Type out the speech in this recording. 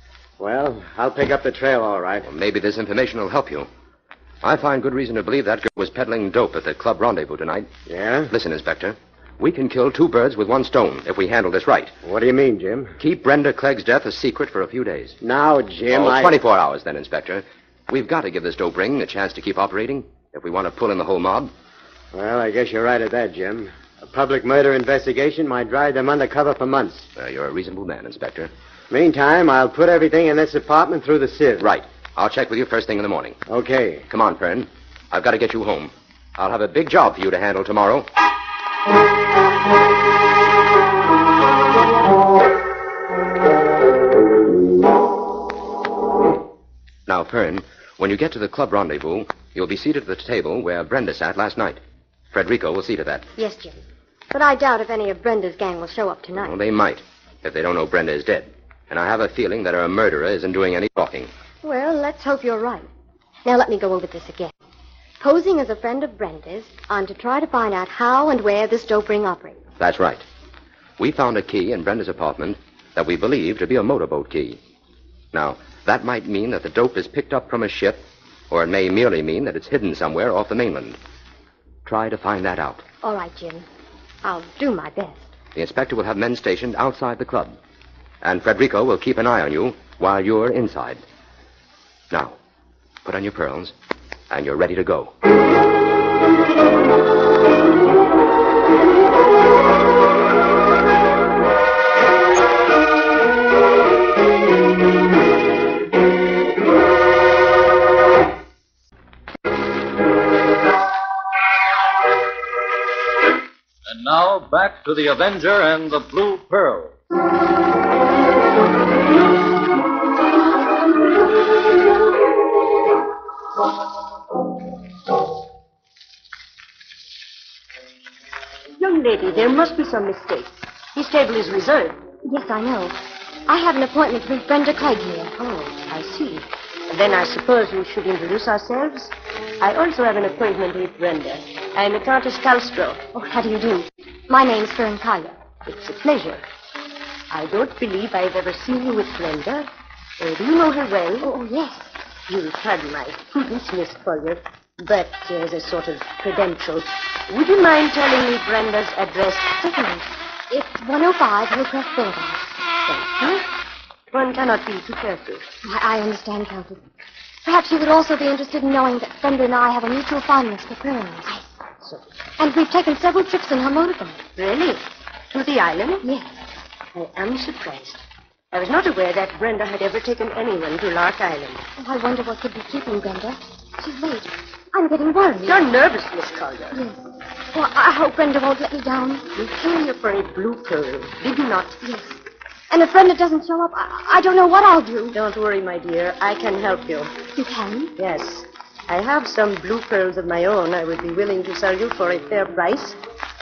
Well, I'll pick up the trail, all right. Well, maybe this information will help you. I find good reason to believe that girl was peddling dope at the club rendezvous tonight. Yeah? Listen, Inspector. We can kill two birds with one stone if we handle this right. What do you mean, Jim? Keep Brenda Clegg's death a secret for a few days. Now, Jim, Oh, I... 24 hours then, Inspector. We've got to give this dope ring a chance to keep operating if we want to pull in the whole mob. Well, I guess you're right at that, Jim. A public murder investigation might drive them under cover for months. Uh, you're a reasonable man, Inspector. Meantime, I'll put everything in this apartment through the sieve. Right. I'll check with you first thing in the morning. Okay. Come on, Fern. I've got to get you home. I'll have a big job for you to handle tomorrow. Now, Fern, when you get to the club rendezvous, you'll be seated at the table where Brenda sat last night. Frederico will see to that. Yes, Jim. But I doubt if any of Brenda's gang will show up Well, tonight. they might, if they don't know Brenda is dead. And I have a feeling that her murderer isn't doing any talking. Well, let's hope you're right. Now, let me go over this again. Posing as a friend of Brenda's, I'm to try to find out how and where this dope ring operates. That's right. We found a key in Brenda's apartment that we believe to be a motorboat key. Now, that might mean that the dope is picked up from a ship, or it may merely mean that it's hidden somewhere off the mainland. Try to find that out. All right, Jim. I'll do my best. The inspector will have men stationed outside the club, and Frederico will keep an eye on you while you're inside. Now, put on your pearls, and you're ready to go. And now back to the Avenger and the Blue Pearl. Young lady, there must be some mistake. This table is reserved. Yes, I know. I have an appointment with Brenda Clegg here. Oh, I see. Then I suppose we should introduce ourselves. I also have an appointment with Brenda. I'm the Countess Calstro. Oh, how do you do? My name's Fern Collier. It's a pleasure. I don't believe I've ever seen you with Brenda. Uh, do you know her well? Oh, yes. You'll pardon my prudence, Miss Collier, but uh, as a sort of credential, would you mind telling me Brenda's address? Certainly. It's 105 Hillcrest Boulevard. Thank you. One cannot be too careful. I, I understand, Countess. Perhaps you would also be interested in knowing that Brenda and I have a mutual fondness for prunes. I so. And we've taken several trips in her motorboat. Really? To the island? Yes. I am surprised. I was not aware that Brenda had ever taken anyone to Lark Island. Oh, I wonder what could be keeping Brenda. She's late. I'm getting worried. You're nervous, Miss Collier. Yes. Well, I hope Brenda won't let me down. You came here for a blue pearl, did you not? Yes. And if Brenda doesn't show up, I, I don't know what I'll do. Don't worry, my dear. I can help you. You can? Yes. I have some blue pearls of my own I would be willing to sell you for a fair price.